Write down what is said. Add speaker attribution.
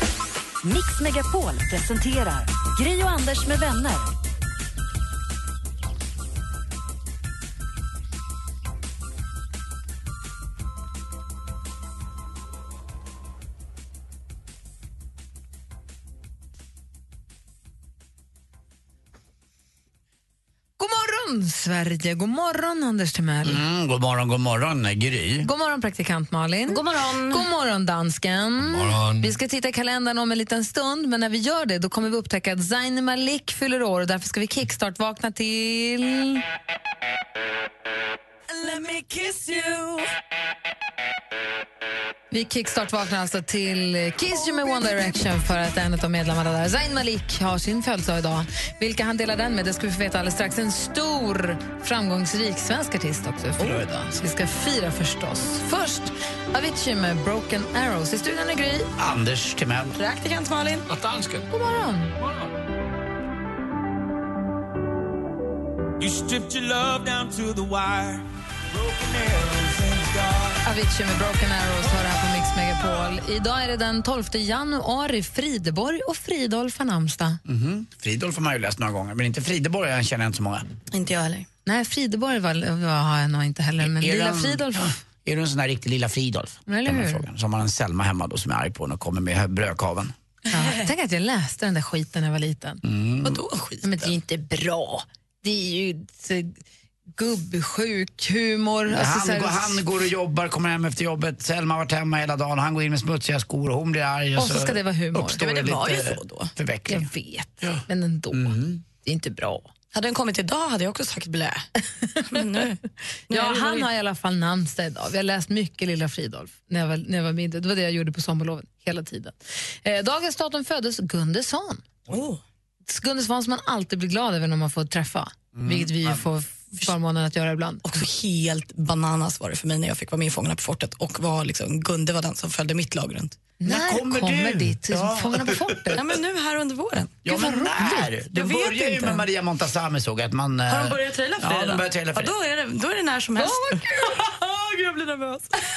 Speaker 1: Mix Megapol presenterar Gri och Anders med vänner.
Speaker 2: God morgon, Sverige! God morgon, Anders Timell!
Speaker 3: Mm, god morgon, god morgon, Gry.
Speaker 2: God morgon, praktikant Malin. God morgon, God morgon dansken.
Speaker 3: morgon.
Speaker 2: Vi ska titta i kalendern om en liten stund, men när vi gör det då kommer vi upptäcka att Zayn Malik fyller år och därför ska vi kickstart-vakna till...
Speaker 4: Let me kiss you.
Speaker 2: Vi kickstart-vaknar alltså till Kiss You Med One Direction för att en av medlemmarna där, Zayn Malik, har sin födelsedag idag. Vilka han delar den med det ska vi få veta alldeles strax. En stor, framgångsrik svensk artist också fyller år idag. Så vi ska fira förstås. Först Avicii med Broken Arrows. I studion är Gry.
Speaker 3: Anders Timell.
Speaker 4: Praktikant Malin.
Speaker 5: Dansken.
Speaker 2: God morgon!
Speaker 6: You stripped your love down to the wire. Broken arrows in the dark.
Speaker 2: Avicii med Broken Arrows hör här på Mix Megapol. Idag är det den 12 januari. Frideborg och Fridolf har namnsdag.
Speaker 3: Mhm. Fridolf har man ju läst några gånger, men inte Frideborg jag känner jag inte så många.
Speaker 4: Inte jag heller.
Speaker 2: Nej, Frideborg var, var, har jag nog inte heller, men
Speaker 3: Är
Speaker 2: Lilla
Speaker 3: den-
Speaker 2: Fridolf.
Speaker 3: Är du en sån där riktig lilla Fridolf?
Speaker 2: Eller
Speaker 3: Kan man
Speaker 2: hur?
Speaker 3: fråga. Så har man en Selma hemma då som är arg på henne och kommer med brödkaveln.
Speaker 2: Ja, tänk att jag läste den där skiten när jag var liten.
Speaker 3: Mm.
Speaker 4: Vadå skit?
Speaker 2: Men det är ju inte bra. Det är ju så- gubbsjuk humor. Alltså, så
Speaker 3: han,
Speaker 2: här-
Speaker 3: går, han går och jobbar, kommer hem efter jobbet. Selma har varit hemma hela dagen. Han går in med smutsiga skor och hon blir arg.
Speaker 2: Och så ska det vara humor.
Speaker 3: uppstår
Speaker 2: Ja, men
Speaker 4: det var
Speaker 3: lite
Speaker 4: ju så då.
Speaker 2: jag
Speaker 3: Förveckling.
Speaker 2: vet, men ändå.
Speaker 3: Mm.
Speaker 2: Det är inte bra.
Speaker 4: Hade den kommit idag hade jag också sagt blä. Men nu.
Speaker 2: Ja,
Speaker 4: Nej,
Speaker 2: han har i alla fall namnsdag idag. Vi har läst mycket Lilla Fridolf när jag var, när jag var mindre. Det var det jag gjorde på sommarlovet hela tiden. Eh, dagens datum föddes Gunde Svan.
Speaker 4: Oh.
Speaker 2: Gunde Svan som man alltid blir glad över när man får träffa, vilket vi ju får förmånen att göra ibland.
Speaker 4: Också helt bananas var det för mig när jag fick vara med i Fångarna på fortet och var liksom, Gunde var den som följde mitt lag runt.
Speaker 2: När kommer,
Speaker 3: kommer du?
Speaker 2: ditt
Speaker 3: Ja.
Speaker 2: Fångarna på fortet?
Speaker 4: Ja, men nu här under våren.
Speaker 3: Ja,
Speaker 2: Gud,
Speaker 3: men
Speaker 2: vad
Speaker 3: när?
Speaker 2: roligt.
Speaker 3: Det
Speaker 4: Jag vet
Speaker 3: börjar ju
Speaker 4: inte.
Speaker 3: med Maria Montazami såg jag att man...
Speaker 4: Har de börjat traila för
Speaker 3: ja,
Speaker 4: dig
Speaker 3: Ja, de
Speaker 4: redan?
Speaker 3: börjar traila för
Speaker 4: ja,
Speaker 3: dig.
Speaker 4: då, är det, då är det när som helst. Åh, gud, jag blir nervös.